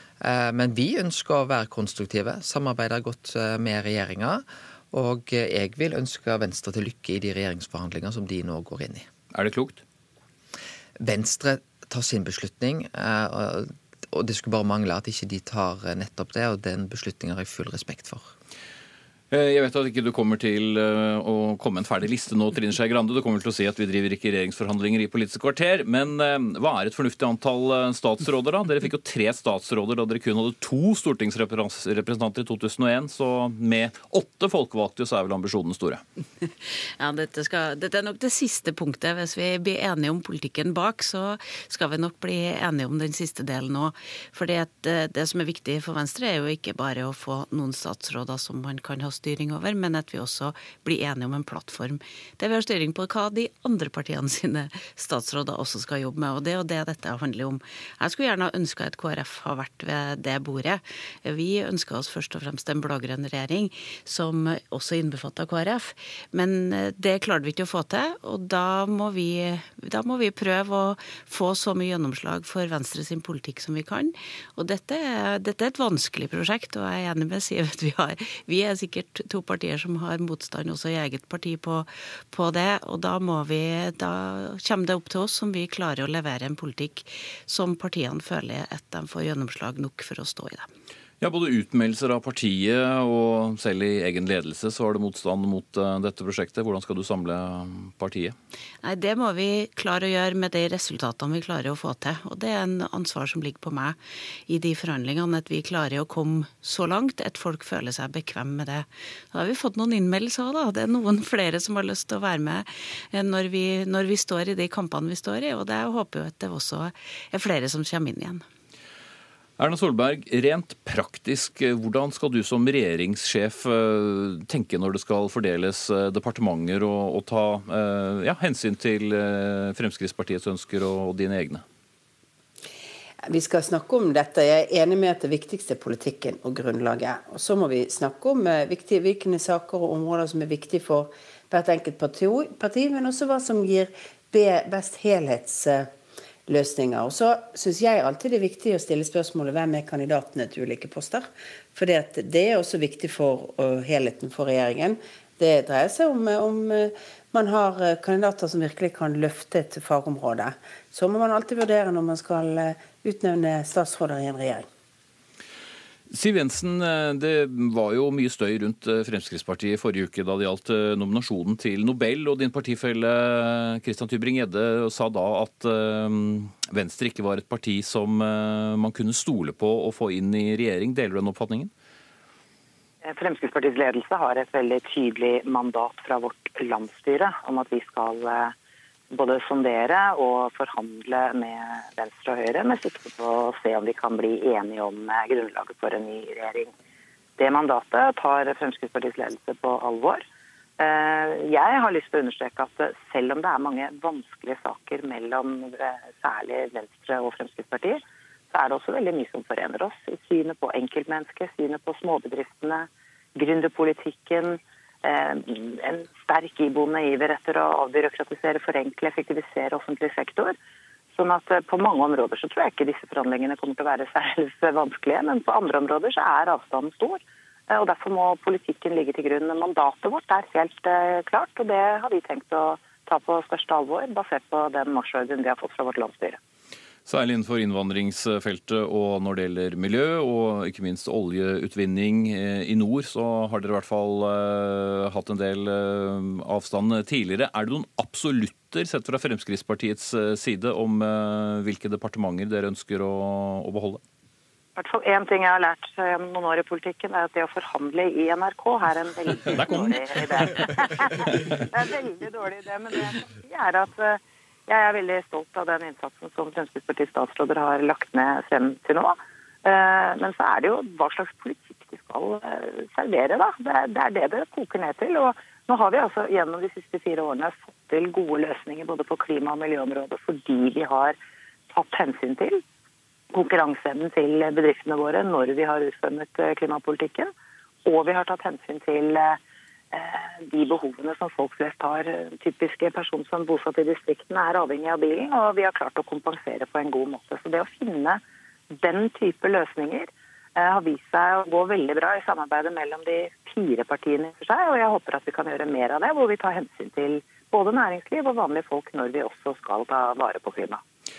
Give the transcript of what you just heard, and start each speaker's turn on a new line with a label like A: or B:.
A: Men vi ønsker å være konstruktive, samarbeide godt med regjeringa. Og jeg vil ønske Venstre til lykke i de regjeringsforhandlinger som de nå går inn i.
B: Er det klokt?
A: Venstre tar sin beslutning. Eh, og det skulle bare mangle at ikke de tar nettopp det, og den beslutningen har jeg full respekt for.
B: Eh, jeg vet at ikke du kommer til eh, å komme en ferdig liste nå, Trine Skei Grande. Du kommer til å si at vi driver ikke regjeringsforhandlinger i Politisk kvarter. Men eh, hva er et fornuftig antall statsråder, da? Dere fikk jo tre statsråder da dere kun hadde to stortingsrepresentanter i 2001. Så med åtte folkevalgte så er vel ambisjonene store?
C: Ja, dette, skal, dette, er nok det siste punktet. Hvis vi blir enige om politikken bak, så skal vi nok bli enige om den siste delen òg. For det som er viktig for Venstre, er jo ikke bare å få noen statsråder som man kan ha styring over, men at vi også blir enige om en plattform der vi har styring på hva de andre partiene sine statsråder også skal jobbe med. Og det er jo det dette handler om. Jeg skulle gjerne ha ønska at KrF har vært ved det bordet. Vi ønska oss først og fremst en blå-grønn regjering som også innbefatta KrF, men det klarte vi ikke å få til. Og da må vi, da må vi prøve å få så mye gjennomslag for Venstre sin politikk som vi kan. Og dette, dette er et vanskelig prosjekt, og jeg er enig med Siv at vi, har, vi er sikkert sikkert to partier som har motstand også i eget parti på, på det. Og da, vi, da kommer det opp til oss om vi klarer å levere en politikk som partiene føler at de får gjennomslag nok for å stå i det.
B: Ja, Både utmeldelser av partiet og selv i egen ledelse så var det motstand mot uh, dette prosjektet. Hvordan skal du samle partiet?
C: Nei, Det må vi klare å gjøre med de resultatene vi klarer å få til. Og Det er en ansvar som ligger på meg i de forhandlingene. At vi klarer å komme så langt at folk føler seg bekvem med det. Da har vi fått noen innmeldelser òg, da. Det er noen flere som har lyst til å være med eh, når vi, når vi står i de kampene vi står i. Og det håper jo at det også er flere som kommer inn igjen.
B: Erna Solberg, rent praktisk, eh, hvordan skal du som regjeringssjef eh, tenke når det skal fordeles eh, departementer og, og ta ja, hensyn til Fremskrittspartiets ønsker og, dine egne?
D: Vi skal snakke om dette. Jeg er enig med at det viktigste er politikken og grunnlaget. Og Så må vi snakke om viktige, hvilke saker og områder som er viktige for hvert enkelt parti, men også hva som gir best helhets løsninger. Og så syns jeg alltid det er viktig å stille spørsmålet hvem er kandidatene til ulike poster. For det er også viktig for helheten for regjeringen. Det dreier seg om, om uh, man har uh, kandidater som virkelig kan løfte et fagområde. Så må man alltid vurdere når man skal utnevne statsråder i en regjering.
B: Siv Jensen, eh, det var jo mye støy rundt Fremskrittspartiet i forrige uke da det gjaldt eh, nominasjonen til Nobel. og Din partifelle Christian Tybring-Gjedde sa da at Venstre ikke var et parti som man kunne stole på å få inn i regjering. Deler du den oppfatningen?
E: Fremskrittspartiets ledelse har et veldig tydelig mandat fra vårt landsstyre om at vi skal både sondere og forhandle med Venstre og Høyre med sikte på å se om vi kan bli enige om eh, grunnlaget for en ny regjering. Det mandatet tar Fremskrittspartiets ledelse på alvor. Eh, jeg har lyst til å understreke at selv om det er mange vanskelige saker mellom eh, særlig Venstre og Fremskrittspartiet, så er det også veldig mye som forener oss i synet på enkeltmennesket, synet på småbedriftene, gründerpolitikken, Eh, en sterk iboende iver etter å avbyråkratisere, forenkle, effektivisere offentlig sektor. Sånn at eh, På mange områder så tror jeg ikke disse forhandlingene kommer til å være særlig vanskelige, men på andre områder så er avstanden stor. Eh, og Derfor må politikken ligge til grunn. Mandatet vårt er helt klart, og det har vi tenkt å ta på største alvor, basert på den marsjordren vi har fått fra vårt landsstyre.
B: Særlig innenfor innvandringsfeltet og når det gjelder miljø og ikke minst oljeutvinning eh, i nord, så har dere i hvert fall uh, hatt en del uh, avstand tidligere. Er det noen absolutter sett fra Fremskrittspartiets side om hvilke departementer dere ønsker å, å beholde?
E: Hvert fall én ting jeg har lært gjennom noen år i politikken, er at det å forhandle i NRK er en veldig dårlig idé. det er en veldig dårlig idé, men det jeg kan si er at jeg er veldig stolt av den innsatsen som Fremskrittspartiets statsråder har lagt ned frem til nå. Eh, men så er det jo hva slags politikk de skal eh, servere, da. Det er det det koker ned til. Og nå har vi altså gjennom de siste fire årene fått til gode løsninger både på klima- og miljøområdet fordi vi har tatt hensyn til konkurranseevnen til bedriftene våre når vi har utformet eh, klimapolitikken. Og vi har tatt hensyn til de behovene som folk flest har. Typiske person som bosatt i distriktene er avhengig av bilen, og vi har klart å kompensere på en god måte. Så det å finne den type løsninger eh, har vist seg å gå veldig bra i samarbeidet mellom de fire partiene for seg, og jeg håper at vi kan gjøre mer av det, hvor vi tar hensyn til både næringsliv og vanlige folk når vi også skal ta vare på klimaet.